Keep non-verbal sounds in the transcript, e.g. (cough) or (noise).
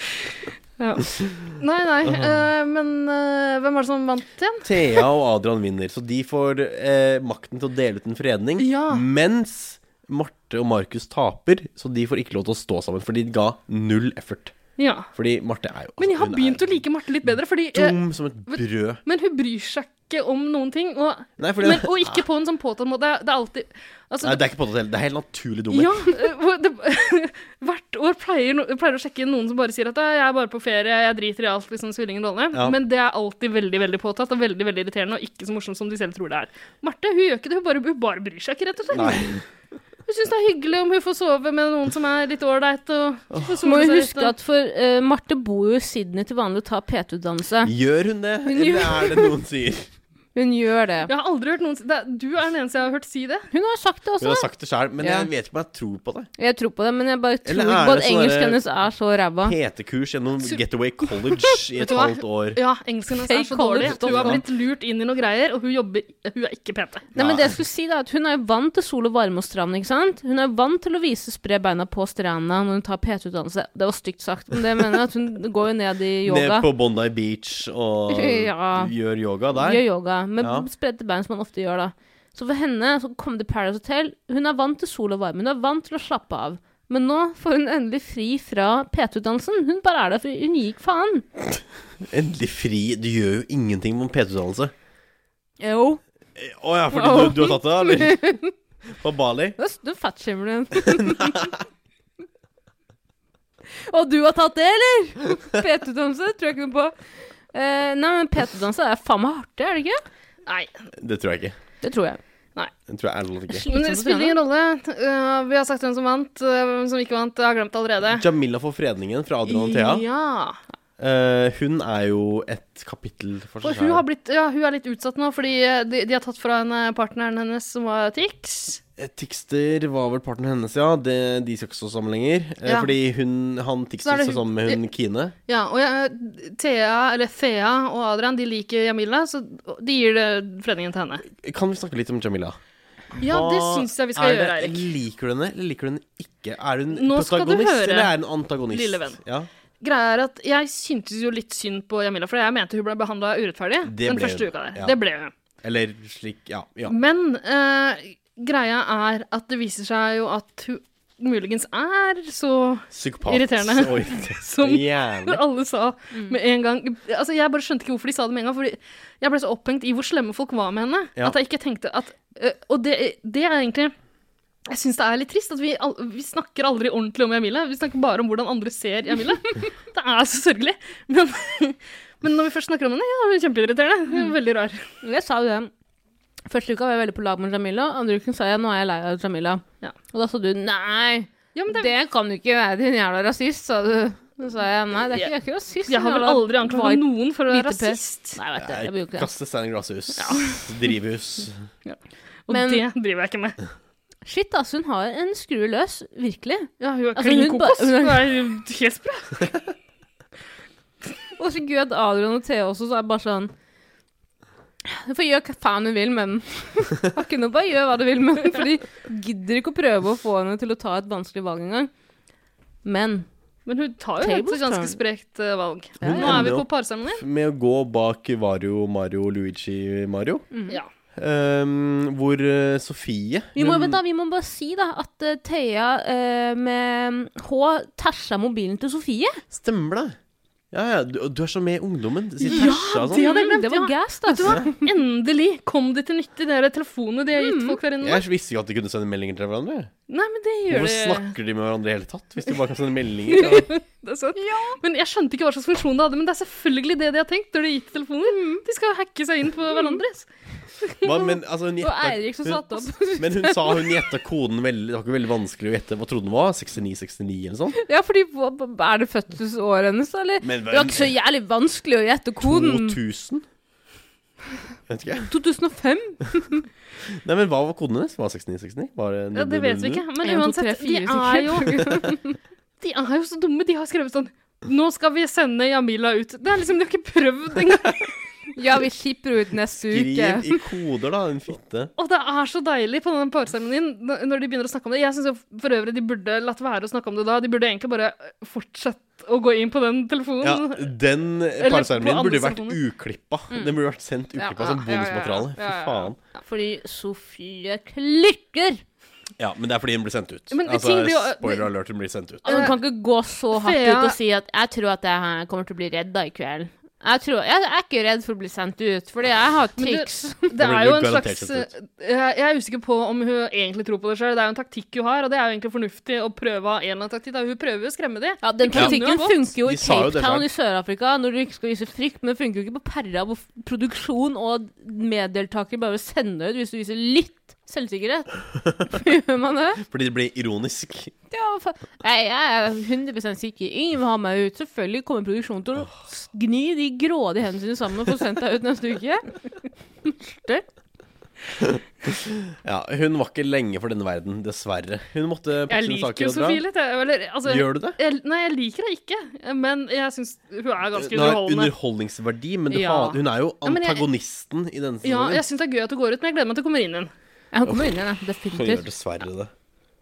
ja. Nei, nei. eh, men eh, hvem var det som vant igjen? Thea og Adrian vinner, så de får eh, makten til å dele ut en fredning. Ja. Mens Marte og Markus taper, så de får ikke lov til å stå sammen. For de ga null effort. Ja. Fordi Marte er jo altså, Men jeg har hun er begynt å like Marte litt bedre, fordi eh, Dum som et brød. Men hun bryr seg ikke om noen ting. Og, Nei, fordi- men, og ikke på en sånn påtatt måte. Det er, det er alltid altså, Nei, det er ikke på det hele. Det er helt naturlig dumhet. Ja, eh, hvor det, (laughs) hvert år pleier, no, pleier å sjekke inn noen som bare sier at «Ah, 'jeg er bare på ferie, jeg driter i alt', liksom, spiller ingen rolle. Ja. Men det er alltid veldig veldig påtatt og veldig veldig irriterende og ikke så morsomt som de selv tror det er. Marte hun gjør ikke det, hun bare, hun bare bryr seg ikke, rett og slett. Nei. Hun syns det er hyggelig om hun får sove med noen som er litt ålreit. Og får Så sole må vi seg litt, huske og- at for eh, Marte bor jo i Sydney til vanlig og tar PT-utdannelse. Gjør hun det, eller er det noen sier? Hun gjør det. Jeg har aldri hørt noen si det. er- Du er den eneste jeg har hørt si det. Hun har sagt det Hun også. har sagt det sjøl, men Ja. jeg vet ikke om jeg tror på det. Jeg tror på det, men jeg bare tror Eller ikke er på det at sånn engelsken der- hennes er så ræva. PT-kurs gjennom Sur- Getaway College i Vet et du hva? halvt år. Ja, engelsken hennes Fake er så dårlig. college, at Hun har da. blitt lurt inn i noe greier, og hun jobber Hun er ikke PT. Nei, men Ja. det jeg skulle si da, er at Hun er jo vant til sol og varme og strand. ikke sant? Hun er vant til å vise spre beina på stranda når hun tar PT-utdannelse. Det var stygt sagt, men det mener jeg at hun går jo ned i Ned yoga. på Bondi Beach (laughs) og Ja. gjør yoga der. Gjør yoga med Ja. spredte bein, som man ofte gjør da. Så for henne så kom det Paradise Hotel. Hun er vant til sol og varme. Hun er vant til å slappe av. Men nå får hun endelig fri fra PT-utdannelsen. Hun bare er der for hun gikk faen. Endelig fri. Du gjør jo ingenting med PT-utdannelse. Jo. Eh, Å ja, fordi du, du har tatt det, eller? (laughs) På Bali? Nå s- nå fatshamer du henne. (laughs) Og du har tatt det, (laughs) eller? PT-danse tror jeg ikke noe på. Eh, nei, men PT-danse er faen meg hardt, er det ikke? Nei. Det tror jeg ikke. Det tror jeg. Det tror jeg ærlig talt ikke. Men det Slitsomt å spiller trene. ingen rolle. Uh, vi har sagt hvem som vant, uh, hvem som ikke vant. Jeg har glemt det allerede. Jamila får fredningen fra Adrian og Thea. Ja. Eh, hun er jo et kapittel for For seg hun, har selv. blitt, ja, hun er litt utsatt nå, fordi eh, de, de har tatt fra henne partneren hennes, som var Tix. Eh, Tixter var vel partneren hennes, ja. Det, de skal ikke stå sammen lenger. Eh, Ja. Fordi hun, han Så er Tixter det står hun- sammen med hun Kine. Ja, og jeg, Thea, eller Thea og Adrian de liker Jamila, så de gir det fredningen til henne. Kan vi snakke litt om Jamila? Ja, det Hva syns jeg vi skal er det- gjøre, Eirik. Liker du henne, eller liker du henne ikke? Er hun Nå skal du protagonist, høre, eller er hun antagonist? lille venn. Ja. Greia er at Jeg syntes jo litt synd på Jamila, for jeg mente hun ble behandla urettferdig Det den ble første hun, uka der. ja. Det ble hun. Eller slik Ja. ja. Men eh, greia er at det viser seg jo at hun muligens er så (laughs) Psykopat. Irriterende. (laughs) Og irriterende. (laughs) Som Jævlig. alle sa Mm. med en gang Altså, jeg bare skjønte ikke hvorfor de sa det med en gang, Fordi jeg ble så opphengt i hvor slemme folk var med henne. Ja. At jeg ikke tenkte at øh, Og det, det er egentlig Jeg syns det er litt trist at vi, al- vi snakker aldri ordentlig om Jamila. Vi snakker bare om hvordan andre ser (laughs) Jamila. det er så sørgelig. Men, (laughs) men når vi først snakker om henne, ja, hun er kjempeirriterende. Mm. Hun er Veldig rar. Men Jeg sa jo det. Første uka var jeg veldig på lag med Jamila. Andre uken sa jeg nå er jeg lei av Jamila. Ja. Og da sa du nei, Ja, men det, det kan du ikke være, din jævla rasist, sa du. Så sa jeg nei, det er ikke, jeg er ikke rasist. jeg har vel jævla aldri white anklaget noen for å være hvite pest. rasist. Nei, vet du, jeg blir jo ikke det. Kaste stein i glasshus. (laughs) Drivhus. Og Men- det driver jeg ikke med. Shit, altså, hun har en skrue løs, virkelig. Ja, hun er Altså, klin hun ba- kokos. hun er- Hun er helt sprø. Og så gud, Adrian og Thea også, så er det bare sånn Du får gjøre hva faen du vil (laughs) med den. Har ikke noe, bare gjør hva du vil (laughs) med den. For de gidder ikke å prøve å få henne til å ta et vanskelig valg engang. Men Men hun tar jo et Tables turn. ganske sprekt eh, valg. Hun Nå er ender vi på opp- parseremoni. Med å gå bak Vario, Mario, Luigi, Mario. Ja. Ehm, hvor eh, Sofie vi må, hun- vent da, vi må bare si da at eh, Thea eh, med H tæsja mobilen til Sofie. Stemmer det? Ja, ja, du, du er så med i ungdommen. Sier Ja, tæsja og det sånn. hadde jeg glemt, Det var altså. ja. gass, da. Endelig kom det til nytte, de der telefonene de har gitt folk der inne. Jeg visste ikke at de kunne sende meldinger til hverandre. Nei, men det gjør Hvorfor det. snakker de med hverandre i hele tatt? Hvis de bare kan sende (laughs) meldinger? Ja. det er sant. Men jeg skjønte ikke hva slags funksjon det hadde, men det er selvfølgelig det de har tenkt når de gikk telefoner. De skal hacke seg inn på hverandre. Hva- Men, altså, hun Og gjetta- Eirik som hun- satte opp. men hun sa hun gjetta koden veldig Det var ikke veldig vanskelig å gjette. Hva trodde hun var? 6969 eller sånn? (laughs) Ja, fordi hva- Er det fødselsåret hennes, da, eller? Men Det var ikke så jævlig vanskelig å gjette koden. 2000? Vet ikke. 2005? Nei, men hva var koden hennes? Var det 6969? Var det Ja, det vet vi Mm. ikke. Men uansett, de er jo (laughs) De er jo så dumme. De har skrevet sånn Nå skal vi sende Jamila ut. Det er liksom, De har ikke prøvd engang. Ja, vi slipper ut neste uke. Skriv i koder, da, din fitte. Og det er så deilig på den parseremonien n- når de begynner å snakke om det. Jeg syns for øvrig de burde latt være å snakke om det da. De burde egentlig bare øh, fortsette å gå inn på den telefonen. (laughs) Ja, den Eller på parseremonien andre burde vært telefoner. uklippa. Den burde vært sendt uklippa Ja, som ja, ja, ja, bonusmateriale. ja, ja, Fy faen. Fordi Sofie klikker! Ja, men det er fordi den blir sendt ut. Men altså, ting blir jo- spoiler alert, den blir sendt ut. Altså, hun kan ikke gå så hardt Thea- ut og si at 'jeg tror at jeg her kommer til å bli redda i kveld'. Jeg, tror, jeg er ikke redd for å bli sendt ut, fordi jeg har Men det- triks. Det blir er jo jo en garantert slags sendt jeg, jeg er usikker på om hun egentlig tror på det sjøl. Det er jo en taktikk hun har, og det er jo egentlig fornuftig å prøve av en eller annen taktikk. Da. Hun prøver jo å skremme de. Ja, Den kunne taktikken jo gått. funker jo i De sa jo Cape det Town selv. i Sør-Afrika, når du ikke skal vise frykt, men det funker jo ikke på Perra, hvor f- produksjon og meddeltakere bare vil sende deg ut hvis du viser litt Selvsikkerhet. (laughs) Gjør man det? Fordi det blir ironisk. Ja, fa Nei, jeg er 100 sikker. Ingen vil ha meg ut. Selvfølgelig kommer produksjonen til å gni de grådige hendene sine sammen og få sendt deg ut neste uke. Det. Ja, Hun var ikke lenge for denne verden, dessverre. Hun måtte pakke Jeg sine liker jo saker og dra. Sofie litt, jeg. Eller, altså, Gjør du det? jeg, nei, jeg liker henne ikke, men jeg syns hun er ganske Hun har underholdende. underholdningsverdi, men du Ja. faen- hun er jo Ja, men jeg- antagonisten i denne sesongen. Ja, jeg syns det er gøy at hun går ut, men jeg gleder meg til hun kommer inn igjen. Ja, hun kommer inn igjen, Hun ja. gjør definitivt. dessverre det.